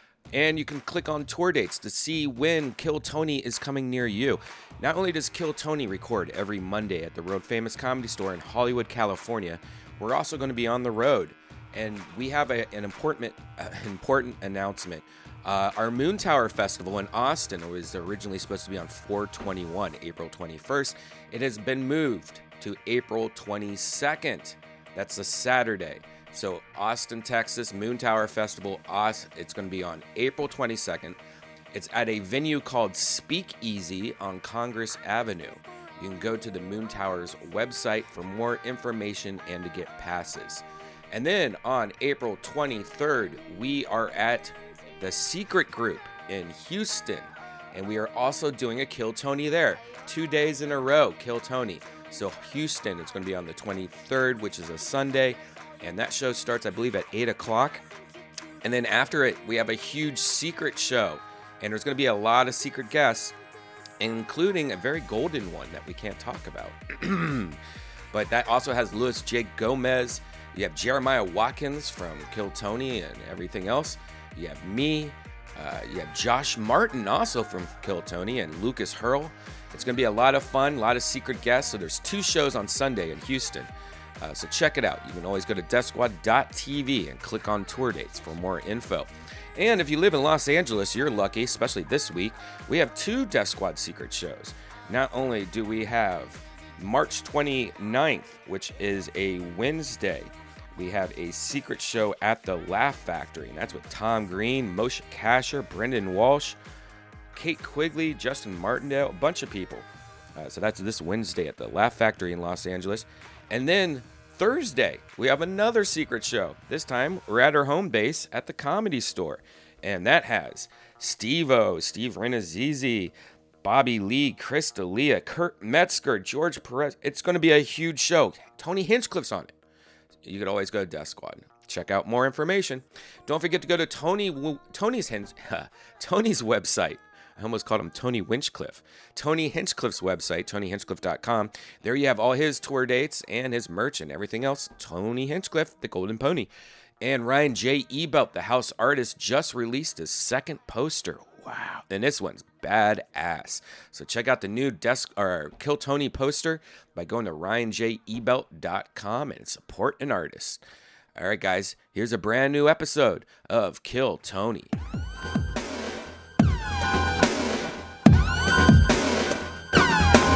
and you can click on tour dates to see when Kill Tony is coming near you. Not only does Kill Tony record every Monday at the Road Famous Comedy Store in Hollywood, California, we're also going to be on the road and we have a, an important uh, important announcement. Uh, our Moon Tower Festival in Austin was originally supposed to be on 421, April 21st. It has been moved to April 22nd. That's a Saturday. So Austin, Texas, Moon Tower Festival, Aus. It's going to be on April 22nd. It's at a venue called Speakeasy on Congress Avenue. You can go to the Moon Tower's website for more information and to get passes. And then on April 23rd, we are at the Secret Group in Houston. And we are also doing a Kill Tony there. Two days in a row, Kill Tony. So Houston, it's going to be on the 23rd, which is a Sunday. And that show starts, I believe, at 8 o'clock. And then after it, we have a huge secret show. And there's going to be a lot of secret guests, including a very golden one that we can't talk about. But that also has Luis J. Gomez. You have Jeremiah Watkins from Kill Tony and everything else. You have me. Uh, you have Josh Martin also from Kill Tony and Lucas Hurl. It's going to be a lot of fun, a lot of secret guests. So there's two shows on Sunday in Houston. Uh, so check it out. You can always go to deathsquad.tv and click on tour dates for more info. And if you live in Los Angeles, you're lucky, especially this week. We have two Death Squad secret shows. Not only do we have March 29th, which is a Wednesday, we have a secret show at the Laugh Factory, and that's with Tom Green, Moshe Kasher, Brendan Walsh, Kate Quigley, Justin Martindale, a bunch of people. Uh, so that's this Wednesday at the Laugh Factory in Los Angeles. And then Thursday, we have another secret show. This time, we're at our home base at the comedy store. And that has Steve O, Steve Renazizi, Bobby Lee, Chris D'Elia, Kurt Metzger, George Perez. It's going to be a huge show. Tony Hinchcliffe's on it you could always go to Death Squad. Check out more information. Don't forget to go to Tony Wu- Tony's Hin- Tony's website. I almost called him Tony Winchcliffe. Tony Hinchcliffe's website, TonyHinchcliffe.com. There you have all his tour dates and his merch and everything else. Tony Hinchcliffe, the Golden Pony. And Ryan J. Ebelt, the house artist, just released his second poster. Wow. And this one's badass. So check out the new desk or Kill Tony poster by going to ryanjebelt.com and support an artist. All right, guys, here's a brand new episode of Kill Tony.